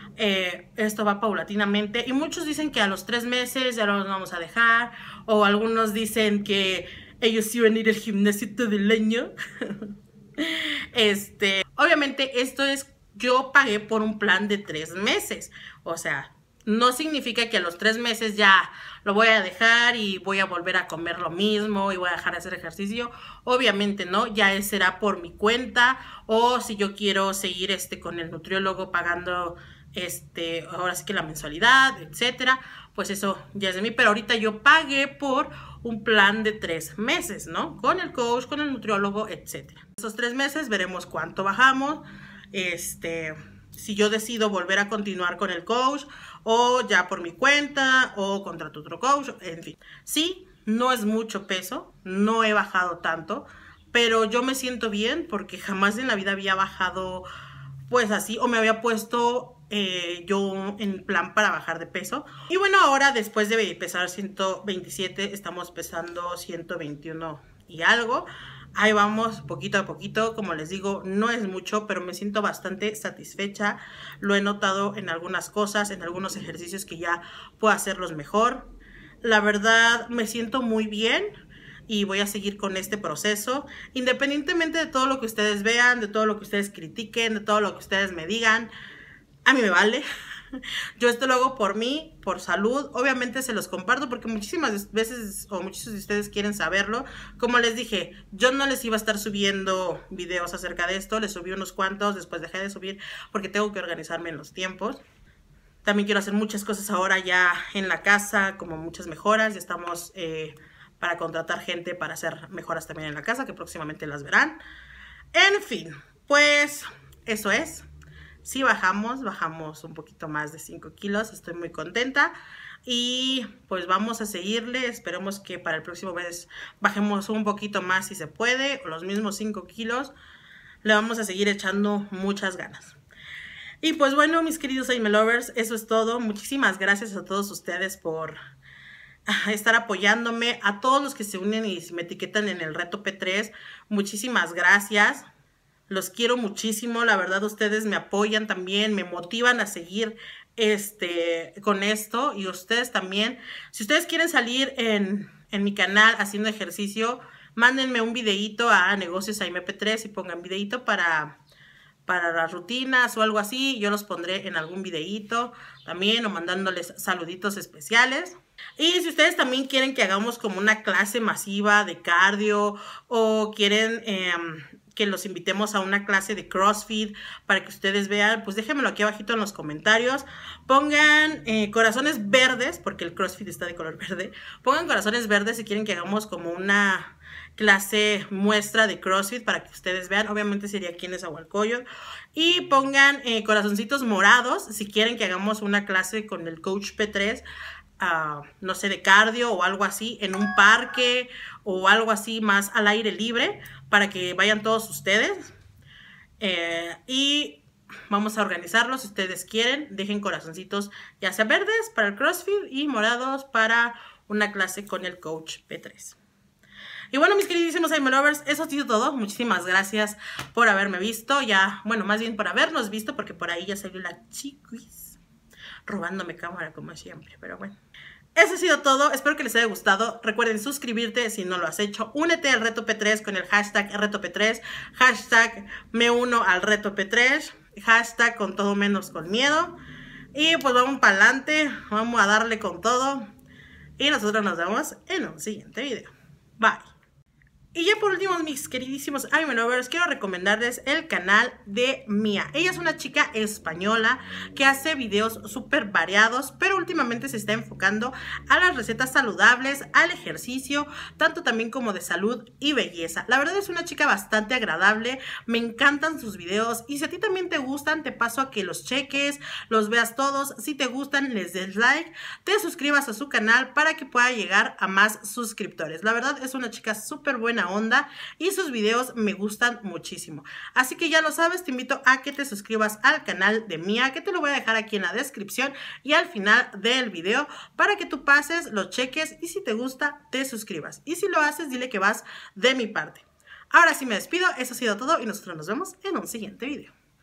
Eh, esto va paulatinamente y muchos dicen que a los tres meses ya lo vamos a dejar o algunos dicen que ellos iban a ir al gimnasio todo el año. este, obviamente esto es, yo pagué por un plan de tres meses. O sea, no significa que a los tres meses ya lo voy a dejar y voy a volver a comer lo mismo y voy a dejar de hacer ejercicio. Obviamente no, ya será por mi cuenta o si yo quiero seguir este con el nutriólogo pagando este ahora sí que la mensualidad, etcétera, pues eso ya es de mí, pero ahorita yo pagué por un plan de tres meses, ¿no? Con el coach, con el nutriólogo, etcétera. Esos tres meses veremos cuánto bajamos, este, si yo decido volver a continuar con el coach o ya por mi cuenta o contra tu otro coach, en fin. Sí, no es mucho peso, no he bajado tanto, pero yo me siento bien porque jamás en la vida había bajado pues así o me había puesto eh, yo en plan para bajar de peso. Y bueno, ahora después de pesar 127, estamos pesando 121 y algo. Ahí vamos, poquito a poquito, como les digo, no es mucho, pero me siento bastante satisfecha. Lo he notado en algunas cosas, en algunos ejercicios que ya puedo hacerlos mejor. La verdad, me siento muy bien y voy a seguir con este proceso, independientemente de todo lo que ustedes vean, de todo lo que ustedes critiquen, de todo lo que ustedes me digan a mí me vale. Yo esto lo hago por mí, por salud. Obviamente se los comparto porque muchísimas veces o muchos de ustedes quieren saberlo. Como les dije, yo no les iba a estar subiendo videos acerca de esto. Les subí unos cuantos, después dejé de subir porque tengo que organizarme en los tiempos. También quiero hacer muchas cosas ahora ya en la casa, como muchas mejoras. Ya estamos eh, para contratar gente para hacer mejoras también en la casa, que próximamente las verán. En fin, pues eso es. Sí bajamos, bajamos un poquito más de 5 kilos, estoy muy contenta. Y pues vamos a seguirle. Esperemos que para el próximo mes bajemos un poquito más si se puede, los mismos 5 kilos. Le vamos a seguir echando muchas ganas. Y pues bueno, mis queridos Aime Lovers, eso es todo. Muchísimas gracias a todos ustedes por estar apoyándome. A todos los que se unen y me etiquetan en el reto P3, muchísimas gracias. Los quiero muchísimo, la verdad ustedes me apoyan también, me motivan a seguir este, con esto y ustedes también. Si ustedes quieren salir en, en mi canal haciendo ejercicio, mándenme un videito a negocios MP3 y pongan videito para para las rutinas o algo así, yo los pondré en algún videíto también o mandándoles saluditos especiales. Y si ustedes también quieren que hagamos como una clase masiva de cardio o quieren em, que los invitemos a una clase de CrossFit para que ustedes vean, pues déjenmelo aquí abajito en los comentarios. Pongan eh, corazones verdes, porque el CrossFit está de color verde. Pongan corazones verdes si quieren que hagamos como una clase muestra de CrossFit para que ustedes vean. Obviamente sería aquí en Nezahualcóyotl. Y pongan eh, corazoncitos morados si quieren que hagamos una clase con el coach P3. Ah, no sé, de cardio o algo así, en un parque o algo así más al aire libre para que vayan todos ustedes. Eh, y vamos a organizarlos si ustedes quieren. Dejen corazoncitos ya sea verdes para el CrossFit y morados para una clase con el coach P3. Y bueno, mis queridísimos Aime Lovers, eso ha sido todo. Muchísimas gracias por haberme visto. Ya, bueno, más bien por habernos visto, porque por ahí ya salió la chiquis robándome cámara como siempre. Pero bueno. Eso ha sido todo, espero que les haya gustado. Recuerden suscribirte si no lo has hecho. Únete al reto P3 con el hashtag reto P3, hashtag me uno al reto P3, hashtag con todo menos con miedo. Y pues vamos para adelante, vamos a darle con todo. Y nosotros nos vemos en un siguiente video. Bye. Y ya por último, mis queridísimos I'm Lovers, quiero recomendarles el canal de Mia. Ella es una chica española que hace videos súper variados, pero últimamente se está enfocando a las recetas saludables, al ejercicio, tanto también como de salud y belleza. La verdad es una chica bastante agradable, me encantan sus videos y si a ti también te gustan, te paso a que los cheques, los veas todos. Si te gustan, les des like, te suscribas a su canal para que pueda llegar a más suscriptores. La verdad es una chica súper onda y sus videos me gustan muchísimo. Así que ya lo sabes, te invito a que te suscribas al canal de Mía, que te lo voy a dejar aquí en la descripción y al final del video para que tú pases, lo cheques y si te gusta, te suscribas. Y si lo haces, dile que vas de mi parte. Ahora sí me despido, eso ha sido todo y nosotros nos vemos en un siguiente video.